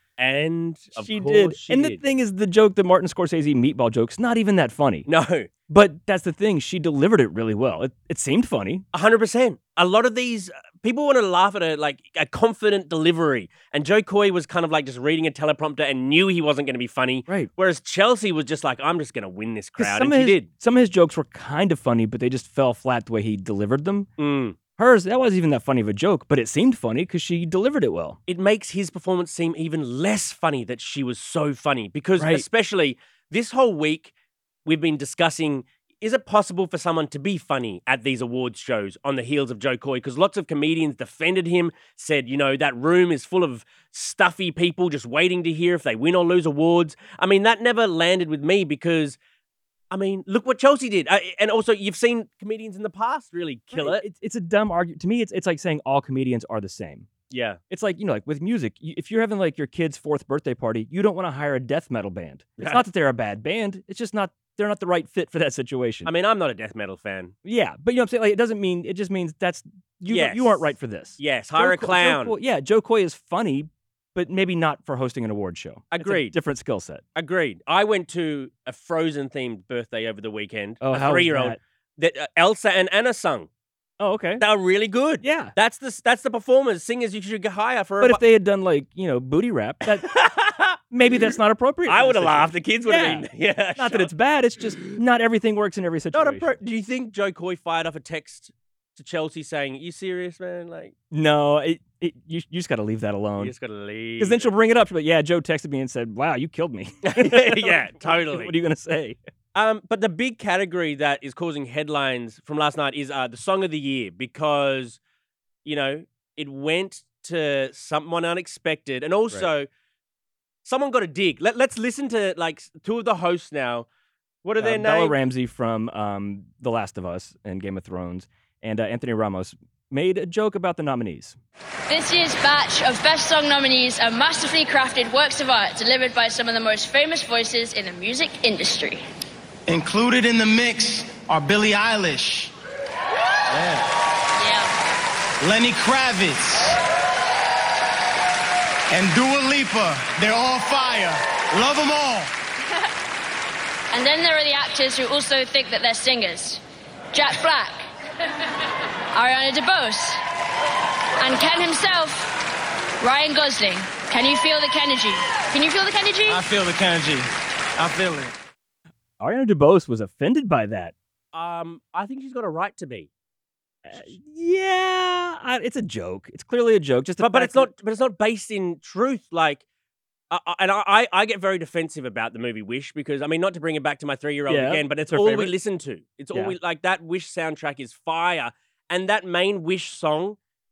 And of she course did. She and the did. thing is, the joke, the Martin Scorsese meatball joke's not even that funny. no, But that's the thing; she delivered it really well. It, it seemed funny. hundred percent. A lot of these uh, people want to laugh at a like a confident delivery, and Joe Coy was kind of like just reading a teleprompter and knew he wasn't going to be funny. Right. Whereas Chelsea was just like, "I'm just going to win this 'Cause crowd," Some and of she his, did. Some of his jokes were kind of funny, but they just fell flat the way he delivered them. Mm. Hers, that wasn't even that funny of a joke, but it seemed funny because she delivered it well. It makes his performance seem even less funny that she was so funny because, Right. especially this whole week, we've been discussing. Is it possible for someone to be funny at these awards shows on the heels of Joe Coy? Because lots of comedians defended him, said, you know, that room is full of stuffy people just waiting to hear if they win or lose awards. I mean, that never landed with me because, I mean, look what Chelsea did. I, and also, you've seen comedians in the past really kill it. It's, it's a dumb argument. To me, it's, it's like saying all comedians are the same. Yeah. It's like, you know, like with music, you, if you're having like your kid's fourth birthday party, you don't want to hire a death metal band. Yeah. It's not that they're a bad band, it's just not, they're not the right fit for that situation. I mean, I'm not a death metal fan. yeah, but you know what I'm saying? Like, it doesn't mean, it just means that's, you, you Yes. aren't right for this. Yes, Joe hire a Co- Joe clown. Co- yeah, Joe Coy is funny, but maybe not for hosting an award show. It's a Agreed. different skill set. Agreed. I went to a Frozen themed birthday over the weekend. Oh, a how was three year old that? that uh, Elsa and Anna sung. Oh, okay. They were really good. yeah. That's the that's the performers, singers you should hire for. But a if they had done like you know booty rap, that bu- maybe that's not appropriate. I for would the have laughed. The kids would have Yeah. been. Yeah. Not that it's bad. It's just not everything works in every not situation. appro Do you think Joe Coy fired off a text to Chelsea saying, "You serious, man? Like no, it, it, you, you just got to leave that you alone. just gotta leave." Because then she'll bring it up. But yeah, Joe texted me and said, "Wow, you killed me." yeah, What- totally. What are you gonna say? Um, but the big category that is causing headlines from last night is uh, the song of the year because, you know, it went to someone unexpected, and also someone got a dig. Let, let's listen to like s- two of the hosts now. What are Uh, their Bella names? Ramsey from um, The Last of Us and Game of Thrones, and uh, Anthony Ramos made a joke about the nominees. This year's batch of Best Song nominees are masterfully crafted works of art delivered by some of the most famous voices in the music industry. Included in the mix are Billie Eilish, Yeah. Lenny Kravitz, and Dua Lipa. They're all fire. Love them all. And then there are the actors who also think that they're singers Jack Black, Ariana DeBose, and Ken himself, Ryan Gosling. Can you feel the Kennedy? Can you feel the Kennedy? I feel the energy. I feel it. Ariana DeBose was offended by that. um, I think she's got a right to be, Uh, yeah, I, it's a joke. It's clearly a joke. Just the but but fact it's that- not but it's not based in truth. Like, I I- and I, I I get very defensive about the movie Wish because I mean not to bring it back to my three year old Yeah, again, but it's her all favorite. we listen to. It's all Yeah. we like. That Wish soundtrack is fire, and that main Wish song